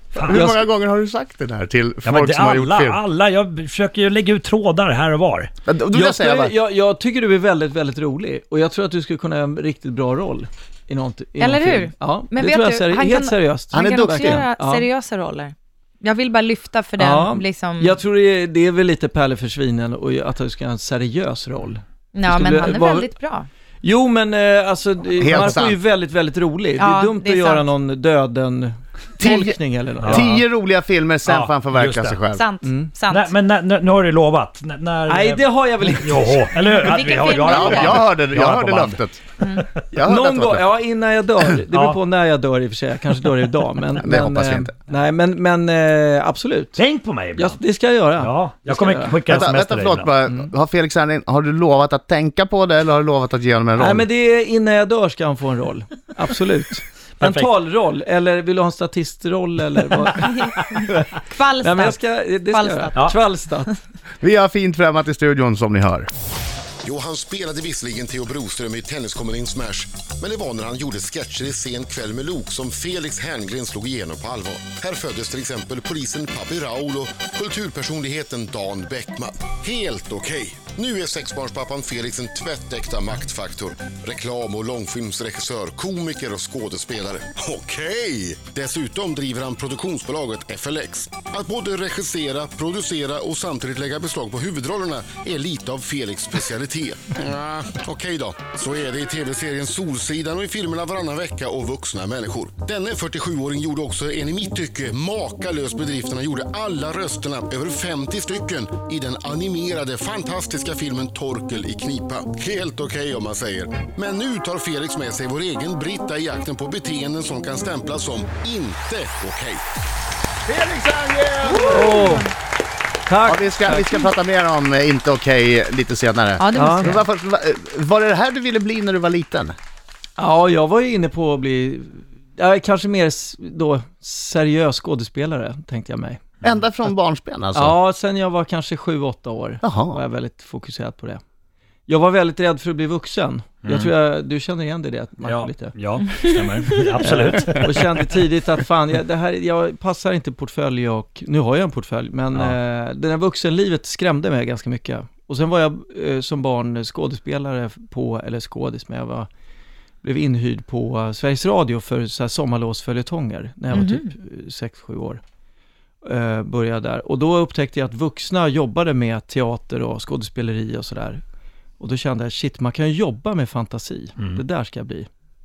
Fan, Hur jag, många gånger har du sagt det där till ja, men folk det, som har gjort alla, film? alla, jag försöker ju lägga ut trådar här och var. Ja, Då vill jag jag, säga skulle- bara, jag, jag tycker du är väldigt, väldigt rolig och jag tror att du skulle kunna göra en riktigt bra roll i någon, i Eller någon hur? Film. Ja, Men det vet tror jag du, seri- han helt kan- seriöst. Han är kan också duktig. göra Ja. seriösa roller. Jag vill bara lyfta för den, Ja, liksom... Jag tror det är, det är väl lite Pelle för svinen och att du ska ha en seriös roll. ja, men skulle- han är var- väldigt bra. Jo, men eh, alltså, eh, Marco är sant. ju väldigt, väldigt rolig. det Ja, är dumt det är att göra sant. någon döden-tolkning eller något. tio roliga filmer, sen Ja, får han förverkliga just det. sig själv. Sant, sant. Nej, men när, när, nu har du lovat. När, när, Nej, det har jag väl inte. Joho, eller hur? Att vi har- film är vi har- Ja, det? jag hörde, Jag jag har på Mm. hörde band. löftet. Jag hörde att Någon det var gång, ett löfte. ja innan jag dör. Det beror Ja. på när jag dör i och för sig. Jag kanske dör idag, men... men, hoppas vi eh, inte. Nej, men, men eh, absolut. Tänk på mig Jag, ibland. det ska jag göra. Ja, jag Det ska kommer jag. skicka Vänta, sms vänta till dig förlåt ibland. bara. Har Felix Herngren, har du lovat att tänka på det eller har du lovat att ge honom en roll? Nej, men det är innan jag dör ska han få en roll. Absolut. En Perfekt. talroll, eller vill du ha en statistroll eller vad? Nej, Kvalstat. men jag ska, det ska jag Kvalstad. göra. Ja. Kvalstad. Vi har fint främmat i studion som ni hör. Jo, han spelade visserligen Theo Broström i Tenniskomedin Smash, men det var när han gjorde sketcher i Sen kväll med Luke som Felix Herngren slog igenom på allvar. Här föddes till exempel polisen Papi Raul och kulturpersonligheten Dan Bäckman. Helt okej. Nu är sexbarnspappan Felix en tvättäkta maktfaktor. Reklam och långfilmsregissör, komiker och skådespelare. Okej! Dessutom driver han produktionsbolaget FLX. Att både regissera, producera och samtidigt lägga beslag på huvudrollerna är lite av Felix specialitet. Nja, Okej då. Så är det i tv-serien Solsidan och i filmerna Varannan vecka och Vuxna människor. Denne 47-åring gjorde också en i mitt tycke makalös bedrift när han gjorde alla rösterna, över 50 stycken, i den animerade fantastiska filmen Torkel i knipa. Helt okej om man säger. Men nu tar Felix med sig vår egen Britta i jakten på beteenden som kan stämplas som inte okej. Felix Herngren! Åh. Ja, Tack. vi, ska, vi ska prata mer om eh, Inte okej eh, lite senare. Ja, det måste Men jag. varför, va- eh, var det det här du ville bli när du var liten? Ja, jag var ju inne på att bli, ja, kanske mer s- då seriös skådespelare, tänkte jag mig. Ända från barnsben alltså? Ja, sen jag var kanske 7-8 år Jaha. var jag väldigt fokuserad på det. Jag var väldigt rädd för att bli vuxen. Jag tror jag, du känner igen dig i det, Marco, Ja, lite. ja, stämmer. Absolut. Och kände tidigt att fan, jag, det här, jag passar inte portfölj och, nu har jag en portfölj, men Ja. eh, det där vuxenlivet skrämde mig ganska mycket. Och sen var jag eh, som barn skådespelare på, eller skådis, men jag var, blev inhyrd på eh, Sveriges Radio för så här sommarlovsföljetonger när jag var typ 6-7 år. Eh, började där. Och då upptäckte jag att vuxna jobbade med teater och skådespeleri och sådär. Och då kände jag, shit, man kan ju jobba med fantasi. Det där ska jag bli.